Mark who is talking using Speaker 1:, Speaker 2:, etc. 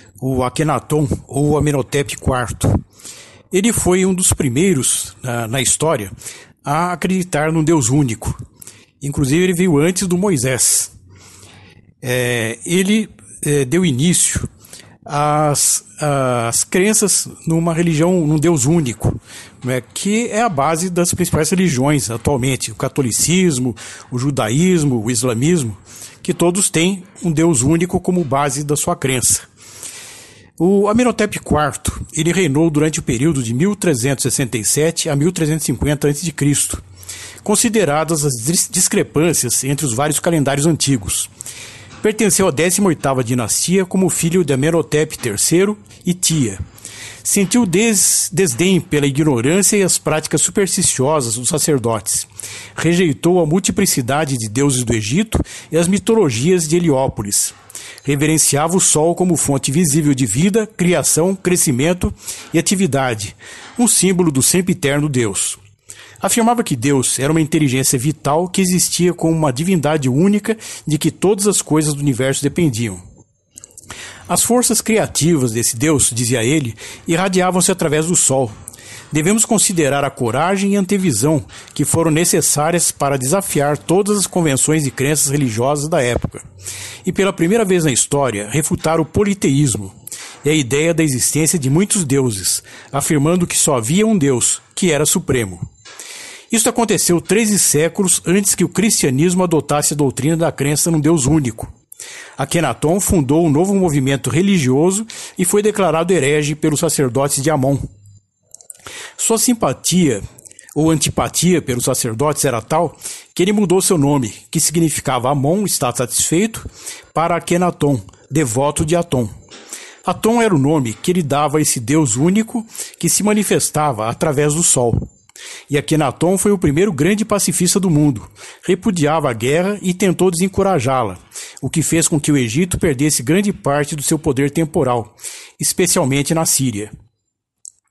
Speaker 1: o Akhenaton, ou Amenhotep IV. Ele foi um dos primeiros na, na história a acreditar num Deus único. Inclusive, ele veio antes do Moisés. É, ele é, deu início as, as crenças numa religião, num Deus único, né, que é a base das principais religiões atualmente, o catolicismo, o judaísmo, o islamismo, que todos têm um Deus único como base da sua crença. O Amenhotep IV ele reinou durante o período de 1367 a 1350 a.C., consideradas as discrepâncias entre os vários calendários antigos. Pertenceu à 18ª dinastia como filho de Amenhotep III e tia. Sentiu des desdém pela ignorância e as práticas supersticiosas dos sacerdotes. Rejeitou a multiplicidade de deuses do Egito e as mitologias de Heliópolis. Reverenciava o sol como fonte visível de vida, criação, crescimento e atividade, um símbolo do sempre eterno Deus. Afirmava que Deus era uma inteligência vital que existia como uma divindade única de que todas as coisas do universo dependiam. As forças criativas desse Deus, dizia ele, irradiavam-se através do sol. Devemos considerar a coragem e antevisão que foram necessárias para desafiar todas as convenções e crenças religiosas da época. E pela primeira vez na história, refutar o politeísmo e a ideia da existência de muitos deuses, afirmando que só havia um Deus, que era supremo. Isso aconteceu 13 séculos antes que o cristianismo adotasse a doutrina da crença num Deus único. Akhenaton fundou um novo movimento religioso e foi declarado herege pelos sacerdotes de Amon. Sua simpatia ou antipatia pelos sacerdotes era tal que ele mudou seu nome, que significava Amon, está satisfeito, para Akhenaton, devoto de Atom. Atom era o nome que ele dava a esse Deus único que se manifestava através do sol. E Akhenaton foi o primeiro grande pacifista do mundo. Repudiava a guerra e tentou desencorajá-la, o que fez com que o Egito perdesse grande parte do seu poder temporal, especialmente na Síria.